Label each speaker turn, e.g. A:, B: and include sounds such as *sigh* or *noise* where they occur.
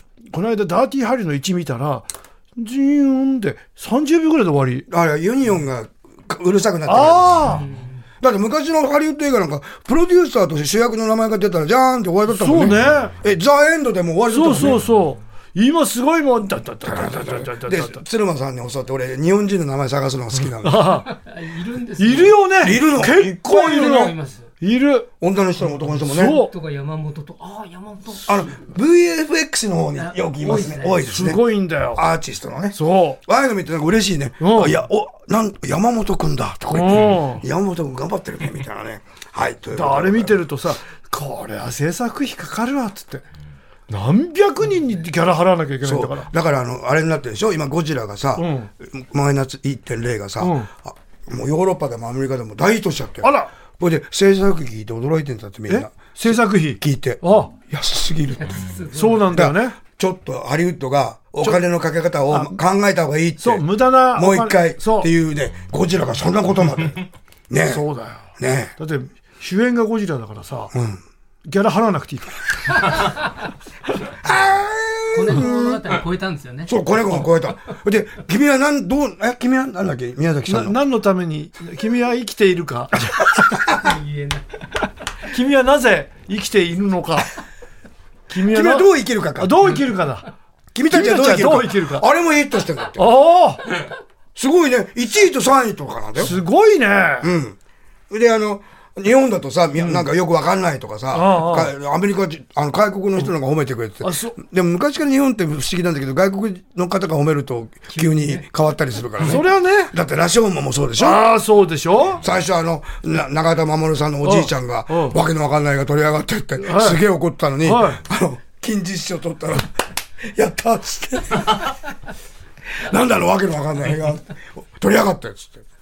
A: この間ダーティーハリーの1見たらジーンで30秒ぐらいで終わり
B: あれ、ユニオンがうるさくなってる
A: ああ
B: だって昔のハリウッド映画なんか、プロデューサーとして主役の名前が出たら、じゃーんって終わりだったもんね。
A: そうね。
B: え、ザ・エンドでも終わりだった
A: そ
B: もん
A: う
B: ね。
A: そうそう今すごいもんだだだだだだだだ
B: で、鶴間さんに教わって、俺、日本人の名前探すのが好きなの。
C: あいるんです
A: いるよね
B: いるの
A: 結構いる
C: い
A: の
C: ます
A: いる
B: 女の人も男の人もね。
A: そう
C: とか山本とああ山本
B: あの、VFX の方によくいますね。多
C: 多
B: い
C: い
B: ですすね。
A: ごいんだよ
B: アーティストのね。
A: そう
B: ああいうの見てなんか嬉しいね。
A: うん
B: あいや、お、なん、山本くんだ。とか言って。山本くん頑張ってるね、みたいなね。はい、ということで
A: あれ見てるとさこれは制作費かかるわっつって何百人にギャラ払わなきゃいけない
B: そ
A: んだ
B: う
A: から。
B: だから、あの、あれになってるでしょ今、ゴジラがさ、
A: ん
B: マイナス1.0がさ、
A: うん
B: あもうヨーロッパでもアメリカでも大ヒットしちゃって。
A: あら
B: これで制作費聞いて驚いてんだってみん
A: え
B: な。
A: 制作費
B: 聞いて。
A: あ
B: 安すぎるって。
A: そうなんだよね
B: ちょっとハリウッドがお金のかけ方を考えた方がいいって。
A: そう無駄な
B: もう一回
A: そう
B: っていうね、ゴジラがそんなこと
A: *laughs*
B: まで。ね。
A: そうだよ
B: ね。
A: だって主演がゴジラだからさギャラ払わなくていいから
C: この物語を超えたんですよね
B: そう、子猫が超えた。で、君はなん、どう、え、君はなんだっけ宮崎さ
A: なん
B: の。
A: 何のために君は生きている
B: *laughs*
A: か
C: 言えない
A: 君はなぜ生きているのか君は
B: 君
A: な
B: はどう生きるかか。
A: どう生きるかだ
B: 君たちはどう生きるか。
A: 君たちはどう生きるか
B: あれもヒットしてるんだって。
A: ああ
B: すごいね。1位と3位とかなんだよ。
A: すごいね
B: うん。で、あの、日本だとさ、みなんかよくわかんないとかさ、
A: ああ
B: かアメリカ人、あの、外国の人なんか褒めてくれてて
A: あそう
B: でも昔から日本って不思議なんだけど、外国の方が褒めると急に変わったりするからね。
A: それはね
B: だって、ラショウマもそうでしょ
A: ああそうでしょ
B: 最初あの、な永田守さんのおじいちゃんが、
A: うんうん
B: わけのわかんないが取り上がってって、
A: い
B: すげえ怒ったのに、
A: はい
B: あの、金実賞取ったら、 *laughs* やったっつって。 *laughs* なんだろうわけのわかんない映画。撮りやがったっつって。ね